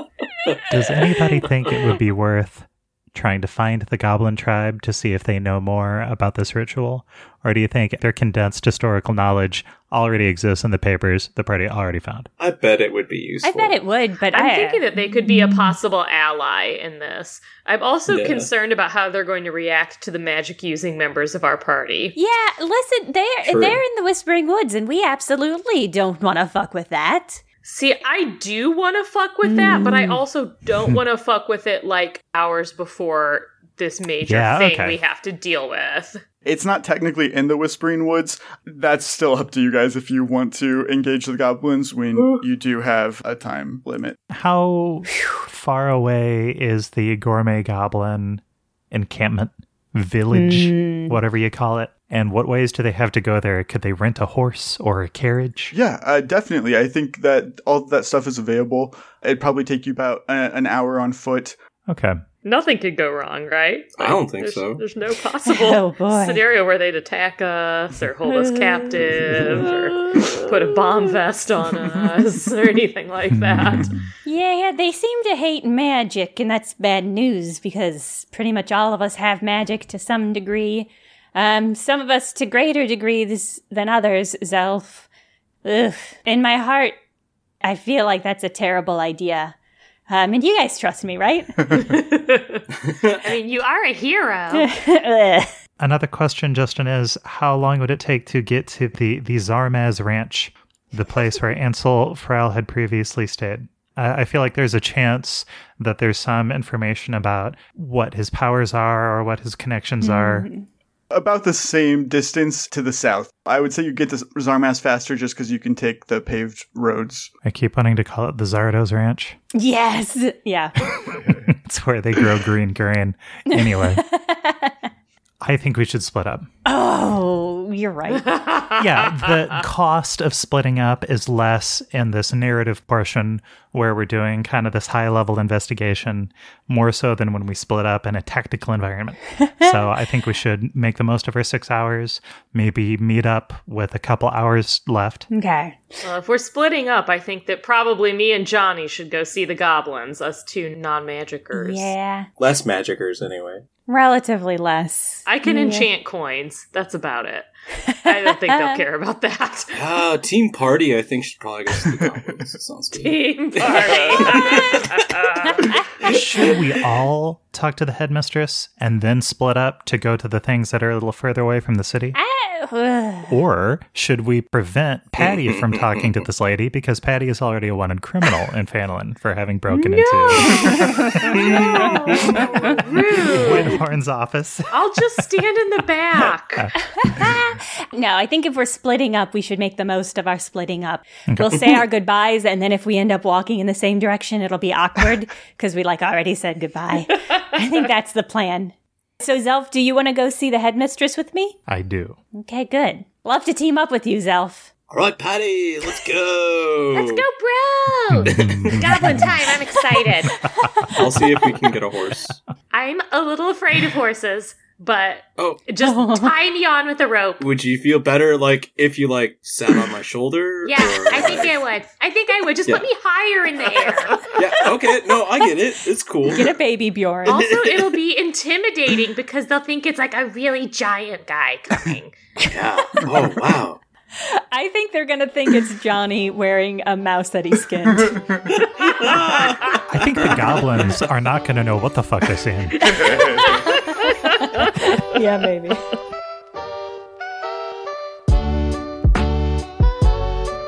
Does anybody think it would be worth trying to find the goblin tribe to see if they know more about this ritual? Or do you think their condensed historical knowledge already exists in the papers the party already found? I bet it would be useful. I bet it would, but I'm I, thinking that they could be a possible ally in this. I'm also Yeah. concerned about how they're going to react to the magic using members of our party. Yeah, listen, they're True. they're in the Whispering Woods, and we absolutely don't want to fuck with that. See, I do want to fuck with that, but I hmm. also don't hmm. want to fuck with it like hours before this major Yeah, thing okay. we have to deal with. It's not technically in the Whispering Woods. That's still up to you guys if you want to engage the goblins when you do have a time limit. How far away is the gourmet goblin encampment village, hmm. whatever you call it? And what ways do they have to go there? Could they rent a horse or a carriage? Yeah, uh, definitely. I think that all that stuff is available. It'd probably take you about a, an hour on foot. Okay. Nothing could go wrong, right? I don't think there's, so. There's no possible Oh, scenario where they'd attack us or hold us captive or put a bomb vest on us or anything like that. Yeah, yeah, they seem to hate magic, and that's bad news because pretty much all of us have magic to some degree. Um, some of us to greater degrees than others, Zelf. Ugh. In my heart, I feel like that's a terrible idea. Um, and you guys trust me, right? I mean, you are a hero. Another question, Justin, is how long would it take to get to the, the Zarmaz Ranch, the place where Ansel Frau had previously stayed? I I feel like there's a chance that there's some information about what his powers are or what his connections are. About the same distance to the south. I would say you get to Zarmas faster just because you can take the paved roads. I keep wanting to call it the Zardos Ranch. yes. Yeah. It's where they grow green grain. Anyway, I think we should split up. Oh, you're right. yeah, the cost of splitting up is less in this narrative portion where we're doing kind of this high level investigation, more so than when we split up in a tactical environment. so I think we should make the most of our six hours, maybe meet up with a couple hours left. Okay. Well, if we're splitting up, I think that probably me and Johnny should go see the goblins, us two non magickers. Yeah. Less magickers, anyway. Relatively less. I can Yeah. enchant coins. That's about it. I don't think they'll care about that. Team party. I think should probably go see the goblins. That sounds good. Team party. Should we all talk to the headmistress and then split up to go to the things that are a little further away from the city? Or should we prevent Patty from talking to this lady because Patty is already a wanted criminal in Fanolin for having broken into Rude. Windhorn's office? I'll just stand in the back. Uh, No, I think if we're splitting up, we should make the most of our splitting up. We'll say our goodbyes, and then if we end up walking in the same direction, it'll be awkward because we like already said goodbye. I think that's the plan. So, Zelf, do you want to go see the headmistress with me? I do. Okay, good. Love to team up with you, Zelf. All right, Patty, let's go. Let's go, bro! Goblin time. I'm excited. I'll see if we can get a horse. I'm a little afraid of horses, but Oh, just tie me on with a rope. would you feel better like if you like sat on my shoulder? Yeah, or- I think I would. I think I would. Just Yeah. put me higher in the air. Yeah. Okay. No, I get it. It's cool. Get a baby, Bjorn. Also, it'll be intimidating because they'll think it's like a really giant guy coming. Yeah. Oh wow. I think they're going to think it's Johnny wearing a mouse that he skinned. I think the goblins are not going to know what the fuck they're seeing yeah, maybe.